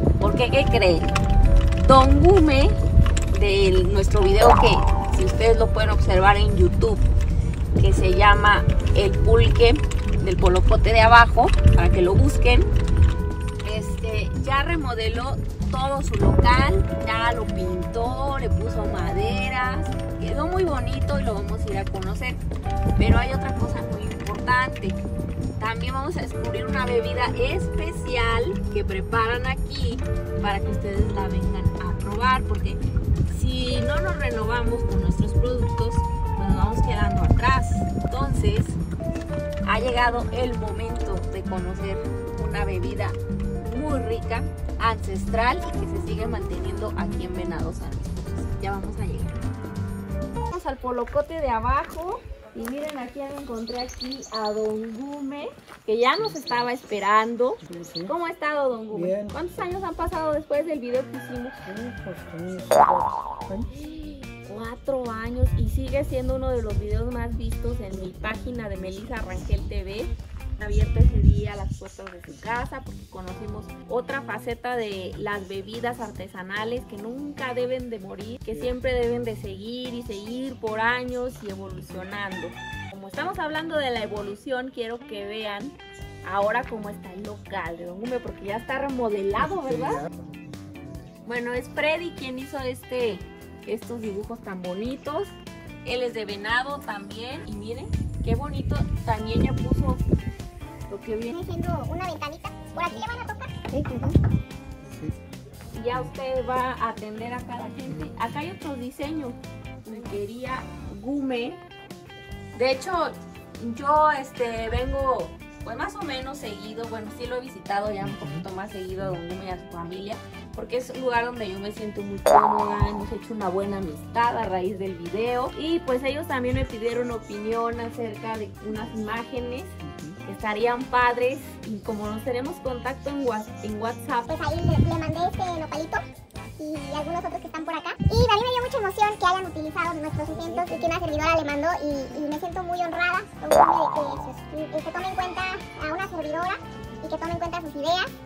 Porque, ¿qué creen? Don Gume, de nuestro video que si ustedes lo pueden observar en YouTube, que se llama El Pulque del Polocote de abajo, para que lo busquen, este, ya remodeló todo su local, ya lo pintó, le puso maderas, quedó muy bonito y lo vamos a ir a conocer. Pero hay otra cosa muy importante. También vamos a descubrir una bebida especial que preparan aquí para que ustedes la vengan a probar, porque si no nos renovamos con nuestros productos, pues nos vamos quedando atrás. Entonces, ha llegado el momento de conocer una bebida muy rica, ancestral y que se sigue manteniendo aquí en Venado San. Ya vamos a llegar. Al polocote de abajo y miren aquí ya me encontré aquí a Don Gume que ya nos estaba esperando. Sí, sí. ¿Cómo ha estado Don Gume? Bien. ¿Cuántos años han pasado después del video que hicimos? Sí, pues tenía cuatro años. Cuatro años y sigue siendo uno de los videos más vistos en mi página de Melissa Rangel TV. Abierta ese día las puertas de su casa porque conocimos otra faceta de las bebidas artesanales que nunca deben de morir, que siempre deben de seguir y seguir por años y evolucionando. Como estamos hablando de la evolución, quiero que vean ahora cómo está el local de Don Gume porque ya está remodelado, ¿verdad? Bueno, es Freddy quien hizo este, estos dibujos tan bonitos. Él es de venado también. Y miren, qué bonito. También ya puso lo que viene. Siendo una ventanita. Por aquí le van a tocar. Sí. Y ya usted va a atender a cada gente. Acá hay otros diseños. Me quería Gume. De hecho, yo este vengo pues más o menos seguido. Bueno, sí lo he visitado ya un poquito más seguido a Don Gume y a su familia. Porque es un lugar donde yo me siento muy cómoda. Hemos hecho una buena amistad a raíz del video. Y pues ellos también me pidieron opinión acerca de unas imágenes que estarían padres. Y como nos tenemos contacto en, Whats- en WhatsApp, Pues ahí le, le mandé este nopalito y algunos otros que están por acá. Y a mí me dio mucha emoción que hayan utilizado nuestros eventos y que una servidora le mandó y, y me siento muy honrada de que, se- que tome en cuenta a una servidora y que tome en cuenta sus ideas.